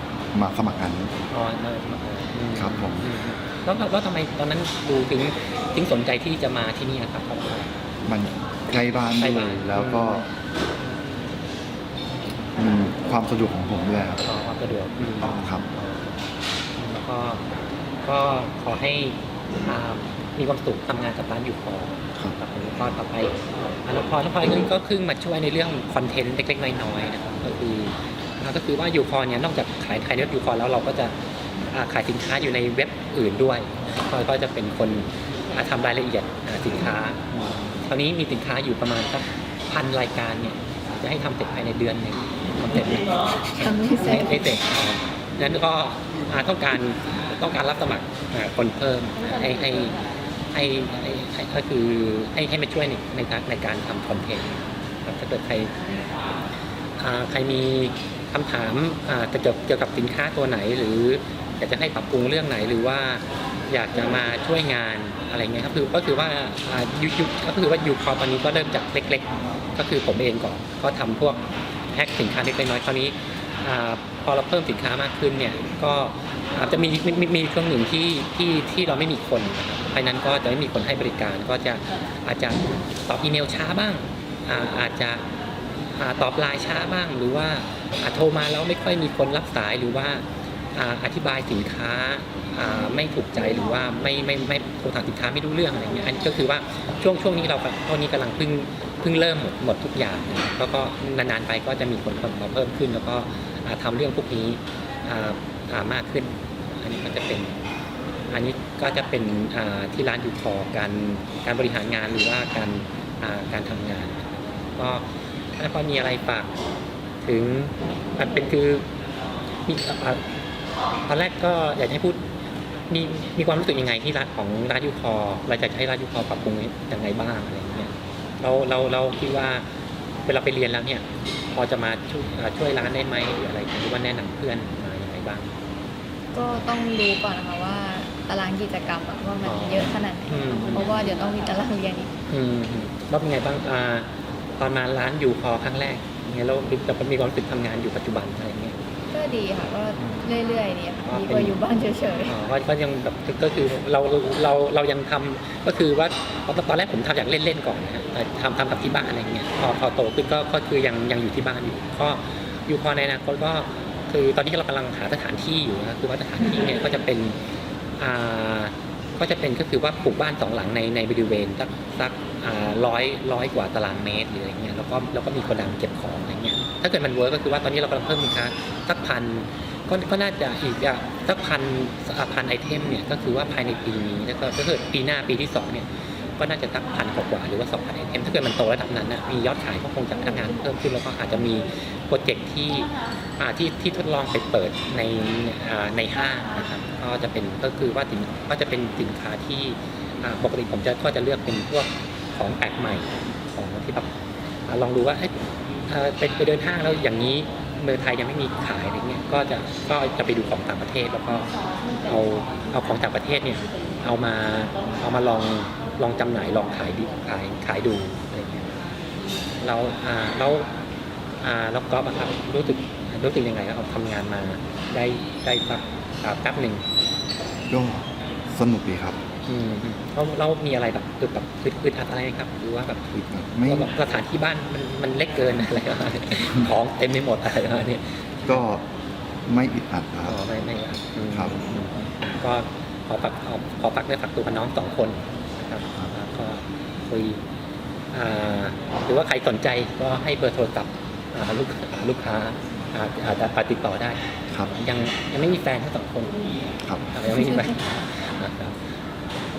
มาสมัครงานนี้ อ๋อเออมาอืครับผม อืแล้วแล้วแล้วทำไมตอนนั้นดูถึงถึงสนใจที่จะมาที่นี่นะครับเพราะอะไรมันใกล้บ้านใกล้ด้วบ้ายนแล้วก็อืม ความสะดวกของผมด้วยครับขอความสะดวกอืมครับ แล้วก็ก็ขอให้อ่ามีความสุขทำงานกับร้านอยู่พอครับ ครับผมก็ต่อไปอ่าแล้วพอแล้วพอก็เพิ่งมาช่วยในเรื่องคอนเทนต์เล็กๆน้อยๆนะครับก็คืออ่าก็คือว่าอยู่พอเนี่ยนอกจากขายขายเว็บอยู่พอแล้วเราก็จะอ่าขายสินค้าอยู่ในเว็บออื่นด้วยก็ก็จะเป็นคนอ่าทำรายละเอียดอ่าสินค้า ตอนนี้มีสินค้าอยู่ประมาณสักพันรายการเนี่ยจะให้ทำเสร็จภายในเดือนหนึ่งทำ เสร็จไหมทำไม่เสร็จไม่เสร็จนั้นก็ต้องการต้องการรับสมัครคนเพิ่มให้ให้ให้ให้ก็คือให้ให้มาช่วยในในการในการทำคอนเทนต์ถ้าเกิดใครใครมีคำถามเกี่ยวเกี่ยวกับสินค้าตัวไหน หรืออยากจะให้ปรับปรุงเรื่องไหนหรือว่าอยากจะมาช่วยงานอะไรเงี้ยครับคือก็คือว่ายูยูก็คือว่ายูคอตอนนี้ก็เริ่มจากเล็ก ๆ ก็คือผมเองก่อนก็ทำพวก แพ็คสินค้าเล็กๆน้อยคราวนี้พอเราเพิ่มสินค้ามากขึ้นเนี่ยก็อาจจะมีมีมีมีช่วงหนึ่งที่ที่ที่เราไม่มีคนนะครับเพราะฉะนั้นก็จะไม่มีคนให้บริการ ก็จะอาจจะตอบอีเมลช้าบ้างอาอาจจะตอบไลน์ช้าบ้าง หรือว่าโทรมาแล้วไม่ค่อยมีคนรับสายหรือว่าอธิบายสินค้าไม่ถูกใจหรือว่าไม่ไม่ไม่โทรถามสินค้าไม่รู้เรื่องอะไรเงี้ยอันนี้ก็คือว่าช่วงช่วงนี้เราตอนนี้กำลังเพิ่ง พิ่งเริ่มหมดหมดทุกอย่างแล้วก็นานๆไปก็จะมีคนมาเพิ่มขึ้น แล้วก็อ่าทำเรื่องพวกนี้มากขึ้น อันนี้ก็จะเป็นอันนี้ก็จะเป็นที่ร้านอยู่คอการการบริหารงานหรือว่าการการทำงาน ก็ถ้าพอมีอะไรฝากถึงมันเป็นคือมีตอนแรกก็อยากให้พูดมีมีความรู้สึกยังไงที่ร้านของร้านยูคอเราจะให้ร้านยูคอปรับปรุงยังไงบ้างอะไรอย่างเงี้ย เราเราเราคิดว่าเวลาไปเรียนแล้วเนี่ย พอจะมาช่วยอ่าช่วยร้านได้ไหมหรืออะไรหรือว่าแนะนำเพื่อนมาอย่างไรบ้าง ก็ต้องดูก่อนนะคะว่าตารางกิจกรรมอะว่ามันอ๋อเยอะขนาดไหนอืมเพราะว่าเดี๋ยวต้องมีตารางเรียนอีกอืมแล้วเป็นไงบ้างอ่าตอนมาร้านอยู่พอครั้งแรกเนี่ยเราเรามีความรู้สึกทำงานอยู่ปัจจุบันอะไรเงี้ย ก็ดีค่ะก็เรื่อยๆดีค่ะอ๋อดีเป็นกว่าอยู่บ้านเฉยอ๋อก็ก็ยังแบบก็คือเราเราเรายังทำก็คือว่าตอนแรกผมทำอย่างเล่นๆก่อนนะฮะแต่ทำทำกับที่บ้านอะไรเงี้ยพอพอโตขึ้นก็ก็คือยังยังอยู่ที่บ้านอยู่ก็อยู่พอในอนาคตก็คือตอนนี้เรากำลังหาสถานที่อยู่นะคือว่าสถานที่เนี่ยก็จะเป็นอ่าก็จะเป็นก็คือว่าปลูกบ้านสองหลังในในบริเวณสักสักอ่าร้อยร้อยกว่าตารางเมตรหรืออะไรเงี้ยแล้วก็แล้วก็มีโกดังเก็บของอะไรเงี้ย ถ้าเกิดมันเวิร์กก็คือว่าตอนนี้เรากำลังเพิ่มสินค้าสักพันก็ก็น่าจะอีกอะสักพันพันไอเทมเนี่ยก็คือว่าภายในปีนี้แล้วก็ถ้าเกิดปีหน้าปีที่สองเนี่ยก็น่าจะสักพันกว่าหรือว่าสองพันไอเทมถ้าเกิดมันโตระดับนั้นนะมียอดขายก็คงจะพัฒนาเพิ่มขึ้นแล้วก็อาจจะมีโปรเจกต์ที่อ่าที่ที่ทดลองไปเปิดในในห้างนะครับก็จะเป็นก็คือว่าสินก็จะเป็นสินค้าที่ปกติผมจะก็จะเลือกเป็นพวกของแปลกใหม่ของที่แบบลองดูว่า เอ้ยเอ่อไปเดินห้างแล้วอย่างนี้เมืองไทยยังไม่มีขายอะไรเงี้ยก็จะก็จะไปดูของต่างประเทศแล้วก็เอาเอาของต่างประเทศเนี่ยเอามาเอามาลองลองจำหน่ายลองขายดิขายขายดูอะไรเงี้ยเราอ่าเราอ่าแล้วก็ครับรู้สึกรู้สึกยังไงครับทำงานมาได้ได้สักแป๊บหนึ่งก็สนุกดีครับ อืมเราเรามีอะไรแบบคือแบบคืออึดอัดอะไรไหมครับหรือว่าแบบไม่ว่าแบบสถานที่บ้านมันมันเล็กเกินอะไรประมาณนี้ของเต็มไปหมดอะไรประมาณนี้ก็ไม่อึดอัดนะคอ๋รับ อไม่ไม่ครับอืมครับอืมก็ขอฝากขอขอฝากเนื้อฝากตัวกับน้องสองคนนะครับ แล้วก็คุยอ่าหรือว่าใครสนใจก็ให้เบอร์โทรศัพท์อ่าลูกอ่าลูกค้าอ่าอาจจะไปติดต่อได้ ครับยังยังไม่มีแฟนทั้งสองคน ครับอ่ายังไม่มีแฟนนะครับโอ